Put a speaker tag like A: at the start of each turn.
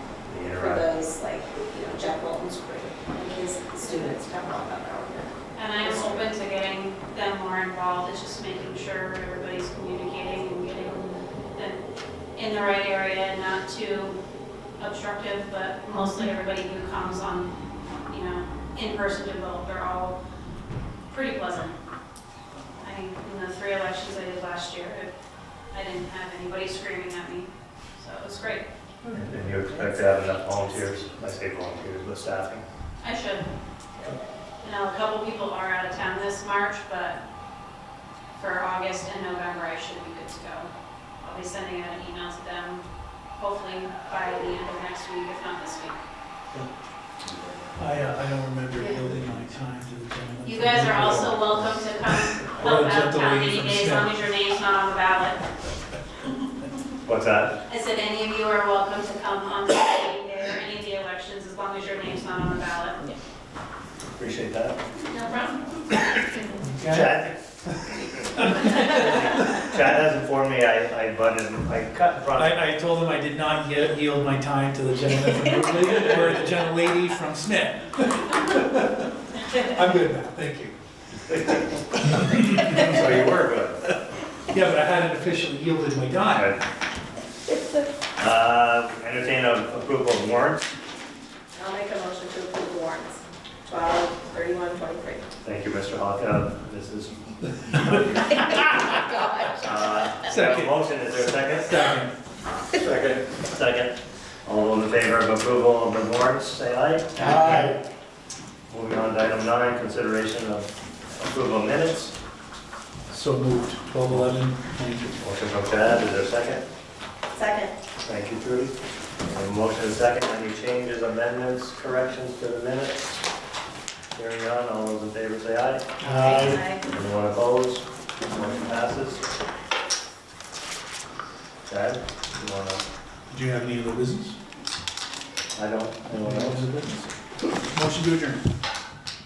A: The
B: for
A: interact-
B: those, like, you know, Jack Walton's group, and his students come up on that one.
C: And I'm open to getting them more involved, it's just making sure everybody's communicating and getting them in the right area, not too obstructive, but mostly everybody who comes on, you know, in person to vote, they're all pretty pleasant. I think in the three elections I did last year, I didn't have anybody screaming at me, so it was great.
A: And you expect to have enough volunteers, I say volunteers, but staffing.
C: I should. You know, a couple people are out of town this March, but for August and November, I should be good to go. I'll be sending out an email to them, hopefully by the end of next week, if not this week.
D: I, uh, I don't remember building my time to the gentleman.
C: You guys are also welcome to come help out town meeting day, as long as your name's not on the ballot.
A: What's that?
C: I said, any of you are welcome to come on the meeting day or any of the elections, as long as your name's not on the ballot.
A: Appreciate that.
C: No problem.
D: Okay.
A: Chad. Chad has informed me I, I butted, I cut in front of
D: I, I told him I did not yet yield my time to the gentleman from Brooklyn or the gentlelady from Smith. I'm good now, thank you.
A: so you were good.
D: Yeah, but I hadn't officially yielded my time.
A: Uh, entertain a approval of warrants.
B: I'll make a motion to approve the warrants, 12, 31, 23.
A: Thank you, Mr. Hawk, uh, this is,
B: Gosh.
A: uh,
D: Second.
A: motion, is there a second?
D: Second.
A: Second. Second. All those in favor of approval of the warrants, say aye. Aye. Moving on to item nine, consideration of approval of minutes.
D: So moved, twelve eleven, thank you.
A: Motion from Chad, is there a second?
B: Second.
A: Thank you, Trudy. And motion is second, any changes, amendments, corrections to the minutes? Hearing none, all those in favor say aye.
B: Aye.
A: Anyone opposed? Motion passes. Chad, you wanna,
D: Do you have any other business?
A: I don't, anyone else?
D: Motion to adjourn.